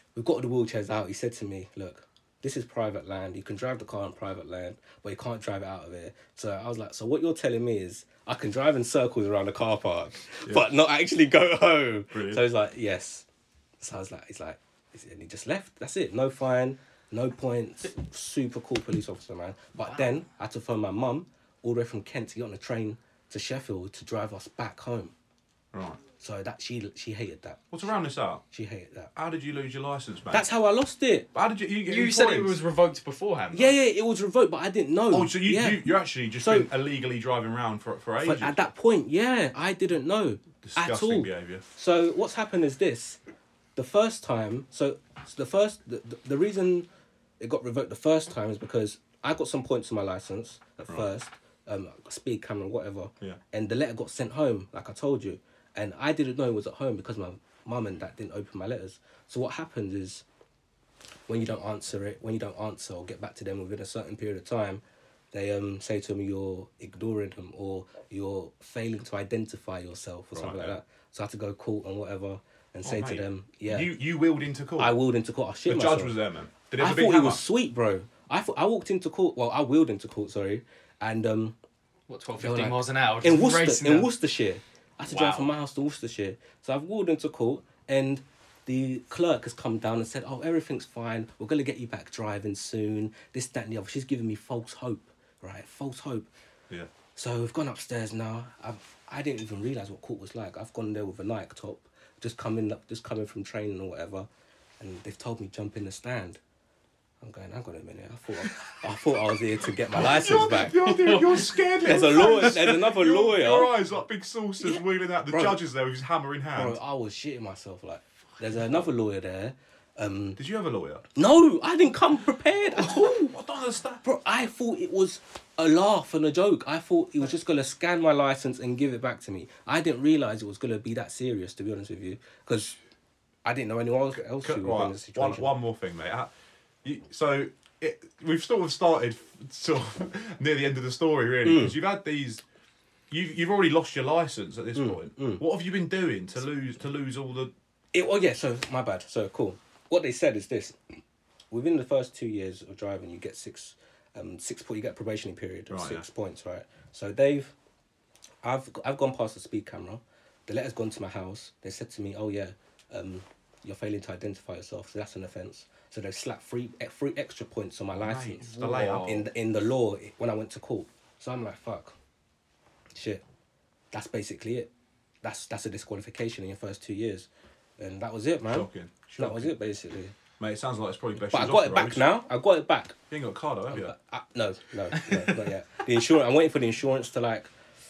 we got the wheelchairs out. He said to me, Look, this is private land. You can drive the car on private land, but you can't drive it out of here. So I was like, So what you're telling me is I can drive in circles around the car park, but not actually go home. Brilliant. So he's like, Yes. So I was like, He's like, "Is it-" and he just left. That's it. No fine, no points. Super cool police officer, man. But then I had to phone my mum all the way from Kent to get on a train to Sheffield to drive us back home. Right. So that she she hated that. Well, to round this up, She hated that. how did you lose your license, mate? That's how I lost it. how did you? You, get You any said it points? was revoked beforehand. Yeah, yeah, it was revoked, but I didn't know. Oh, so you, yeah. you you're actually just So- been illegally driving around for for ages. But at that point, yeah, I didn't know at all. Disgusting behaviour. So what's happened is this: the first time, so so the first, the, the, the reason it got revoked the first time is because I got some points on my license at first, um, speed camera, whatever. Yeah. And the letter got sent home, like I told you, and I didn't know it was at home because my mum and dad didn't open my letters. So what happens is, when you don't answer it, when you don't answer or get back to them within a certain period of time, they um say to them you're ignoring them or you're failing to identify yourself or something Right, like yeah. that. So I had to go to court and whatever and Oh, say to mate. them, yeah, You you wheeled into court. I wheeled into court. I shit the myself. judge was there, man. Did he I have a big thought he hammer? was sweet, bro. I thought I walked into court. Well, I wheeled into court, sorry, and um What, 12, They were 15 like- miles an hour? in just Worcester, racing in them. Worcestershire. I had to drive Wow. from my house to Worcestershire. So I've wheeled into court and the clerk has come down and said, Oh, everything's fine. We're going to get you back driving soon. This, that, and the other. She's giving me false hope, right? False hope. Yeah. So we've gone upstairs now. I've I didn't even realize what court was like. I've gone there with a Nike top, just coming up, just coming from training or whatever, and they've told me jump in the stand. I'm going. Hang on a minute. I thought I, I thought I was here to get my license back. You're, you're, you're scared. There's a little lawyer. face. There's another Your- lawyer. Your eyes like big saucers wheeling out. The Bro. judge is there with his hammer in hand. Bro, I was shitting myself. Like, there's another lawyer there. Um, Did you have a lawyer? no, I didn't come prepared at all. I don't understand. Bro, I thought it was a laugh and a joke. I thought he was just gonna scan my license and give it back to me. I didn't realize it was gonna be that serious, to be honest with you, because I didn't know anyone else, else C- who was in the Right, one, situation. one more thing, mate. Uh, you, so it, we've sort of started sort of near the end of the story, Mm. really, because you've had these. You've, you've already lost your license at this Mm, point. What have you been doing to lose to lose all the? It, oh yeah, so my bad. So cool. What they said is this: within the first two years of driving, you get six, um, six point. You get a probationary period of Right, six yeah. points, right? So they've, I've I've gone past the speed camera. The letter's gone to my house. They said to me, "Oh yeah, um, you're failing to identify yourself, so that's an offence." So they've slapped three e- three extra points on my license the layout. in the, in the law i- when I went to court. So I'm like, fuck, shit. That's basically it. That's that's a disqualification in your first two years, and that was it, man. Shocking. That was it basically. Mate, it sounds like it's probably best. But I she's got off it the back roads. now. I got it back. You ain't got a car though, have you? Uh, no, no, no, not yet. The insurance. I'm waiting for the insurance to like,